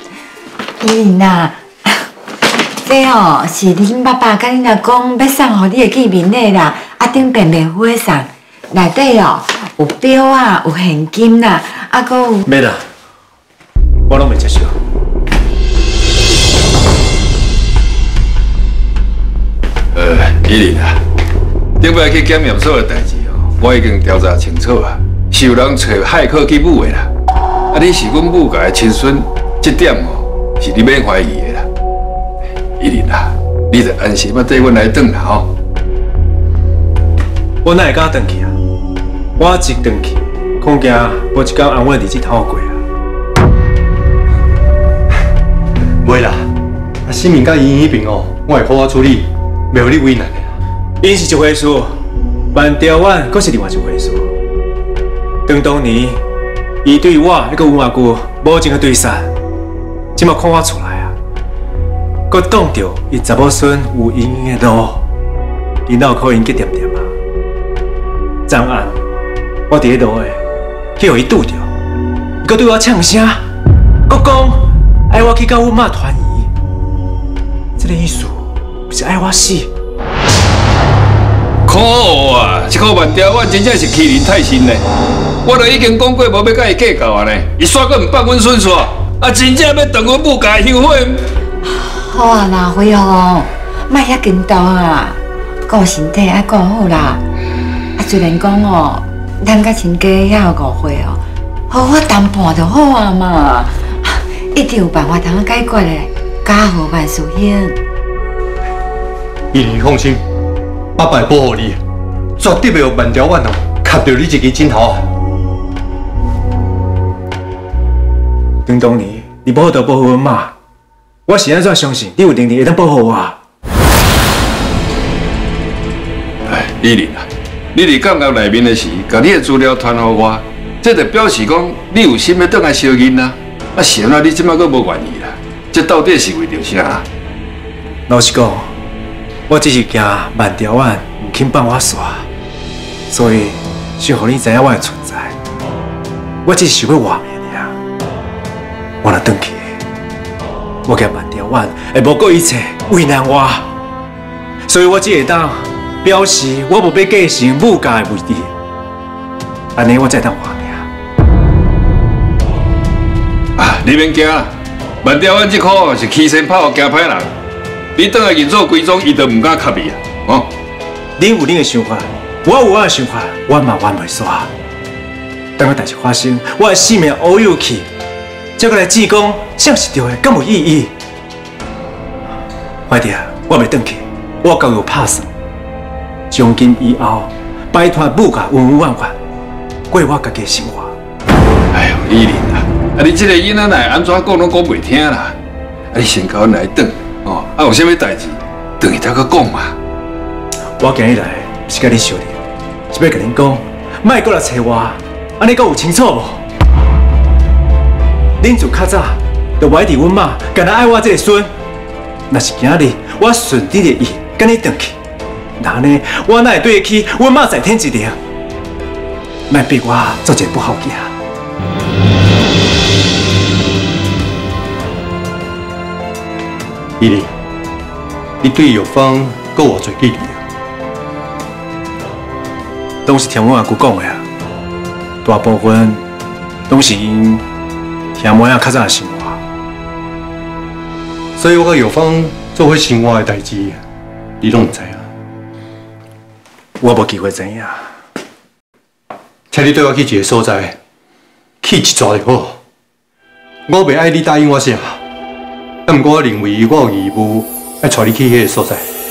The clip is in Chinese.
依琳呐，这哦是恁爸爸甲恁阿公要送互你的见面礼啦，啊顶便袂花送，内底哦有表啊，有现金啦，啊搁有免啦，我拢袂接受。呃，依琳啊，顶摆去检验所的代志哦，我已经调查清楚啊，是有人找骇客去母的啦。啊，你是阮母家的亲孙，这点哦是你免怀疑的啦。依琳啊，你得安心啊，带阮来转啦吼。我哪会敢转去啊？我一转去，恐惊我一天安稳日子通过袂啦，啊，新民甲伊迄边哦，我会好好处理，袂有你为难的啦。因是一回事，万条湾阁是另外一回事。当当年，伊对我迄个有阿姑无情的对杀，即马看我出来啊，阁挡着伊查某孙有阴影的路，伊哪有可能去点点啊？昨暗我伫迄路诶，去互伊拄着，伊阁对我呛声，阁讲爱我去甲阮妈团圆，这个意思是爱我死。可恶啊！这个万条我真正是欺人太甚嘞！我都已经讲过无要甲伊计较啊呢，伊煞阁毋放阮顺煞，啊真正要断阮母家后悔。好啊啦，辉宏，莫遐紧张啊，顾身体爱顾好啦。啊，虽然讲哦，咱甲亲家遐有误会哦，好好谈判就好啊嘛，一定有办法通解决的，家和万事兴。依琳放心，爸爸会保护你，绝对袂有万条万哦，卡着你一支枕头啊！当当年你保护到保护阮妈，我是安怎相信你有能力会当保护我？哎，依琳啊，你伫监狱内面的时，把你的资料传给我，这就表示讲你有心要倒来相认啊。啊，是啊你即摆佫无愿意啦？这到底是为着啥？老实讲，我只是惊万条丸唔肯放我煞，所以想互你知影我的存在。我只是想要活命尔。我若转去，我惊万条丸会无顾一切为难我，所以我只会当表示我无要继承母家的位置，安尼我才当活你免惊啦，万条丸这颗是欺身怕互惊歹人，你等下认错归宗，伊都唔敢卡你啊！哦，你有你的想法，我有我的想法，我嘛冤袂煞。等个代志发生，我的性命乌有去，再过来指讲啥是对的，敢有意义？怀弟啊，我袂转去，我交有拍算，从今以后摆脱母家恩恩怨怨，过我家己的生活。哎呦，依林啊，啊你这个囡仔来安怎讲拢讲袂听啦？啊你先甲阮来转，哦，啊有啥物代志，转去再搁讲嘛。我今日来是甲你相认，是要甲恁讲，莫过来找我，安尼讲有清楚无？恁自较早就怀疑阮妈干那爱我这个孙，若是今日我顺你的意，甲你转去，那呢我哪会对得起阮妈在天之灵？莫逼我做一个不好囝。依琳，你对药方够偌侪记忆啊？拢是听阮阿姑讲的啊，大部分拢是因听妹仔较早的生活。所以我甲药方做伙生活的代志，你拢唔知啊？我无机会知影。请你带我去一个所在，去一撮就好。我袂爱你答应我啥，啊，毋过我认为我有义务要带你去迄个所在。